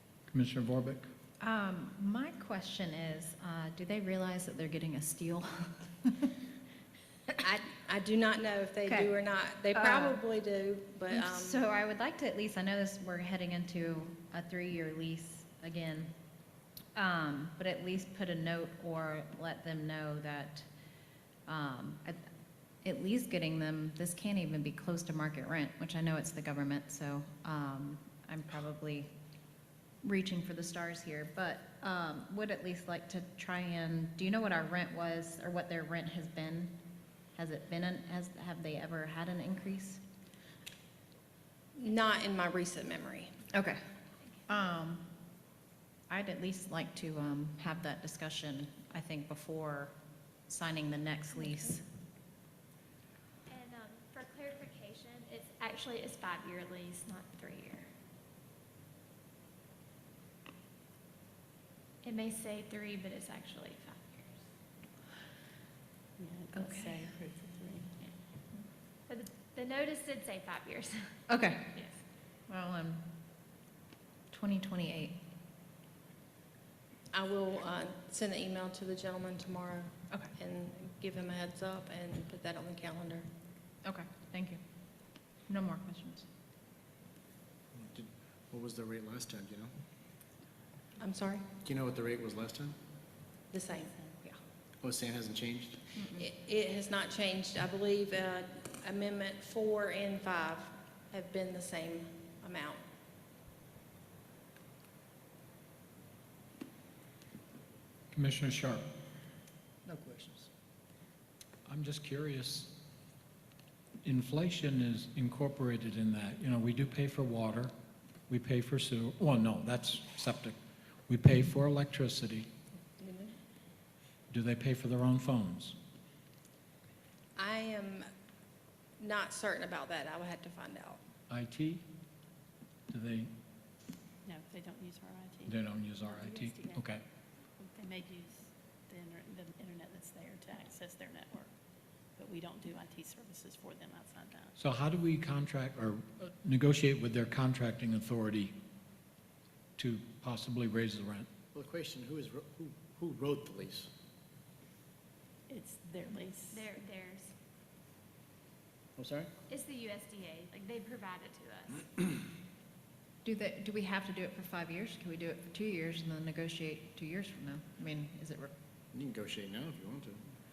Commissioner Vorbeck? Um, My question is, uh, do they realize that they're getting a steal? I, I do not know if they Okay. do or not. They Uh, probably do, but, um, So I would like to at least, I know this, we're heading into a three-year lease again, um, but at least put a note or let them know that, um, at at least getting them, this can't even be close to market rent, which I know it's the government, so um, I'm probably reaching for the stars here, but um, would at least like to try and, do you know what our rent was, or what their rent has been? Has it been, an- has, have they ever had an increase? not in my recent memory. Okay. Um, I'd at least like to, um, have that discussion, I think, before signing the next lease. And um, for clarification, it's actually, it's five-year lease, not three-year. It may say three, but it's actually five years. Okay. But the- the notice did say five years, Okay, yes. well, um, twenty twenty-eight. I will, uh, send an email to the gentleman tomorrow Okay, and give him a heads up and put that on the calendar. okay, thank you. No more questions. Did- What was the rate last time, do you know? I'm sorry, Do you know what the rate was last time? the same, yeah. Oh, Sam hasn't changed? It, it has not changed. I believe, uh, amendment four and five have been the same amount. Commissioner Sharp? No questions. I'm just curious, inflation is incorporated in that, you know, we do pay for water, we pay for sewer, well, no, that's septic. We pay for electricity, do they pay for their own phones? I am not certain about that. I will have to find out. IT, do they, No, they don't use our IT. they don't use our IT? Yes, yeah. Okay, They may use the inter- the internet that's there to access their network, but we don't do IT services for them outside that. so how do we contract or uh, negotiate with their contracting authority to possibly raise the rent? Well, the question, who is, wro- who, who wrote the lease? It's their lease. They're- Theirs, I'm sorry? it's the USDA, like they provide it to us. Do they, do we have to do it for five years? Can we do it for two years and then negotiate two years from now? I mean, is it, re- You can negotiate now if you want to.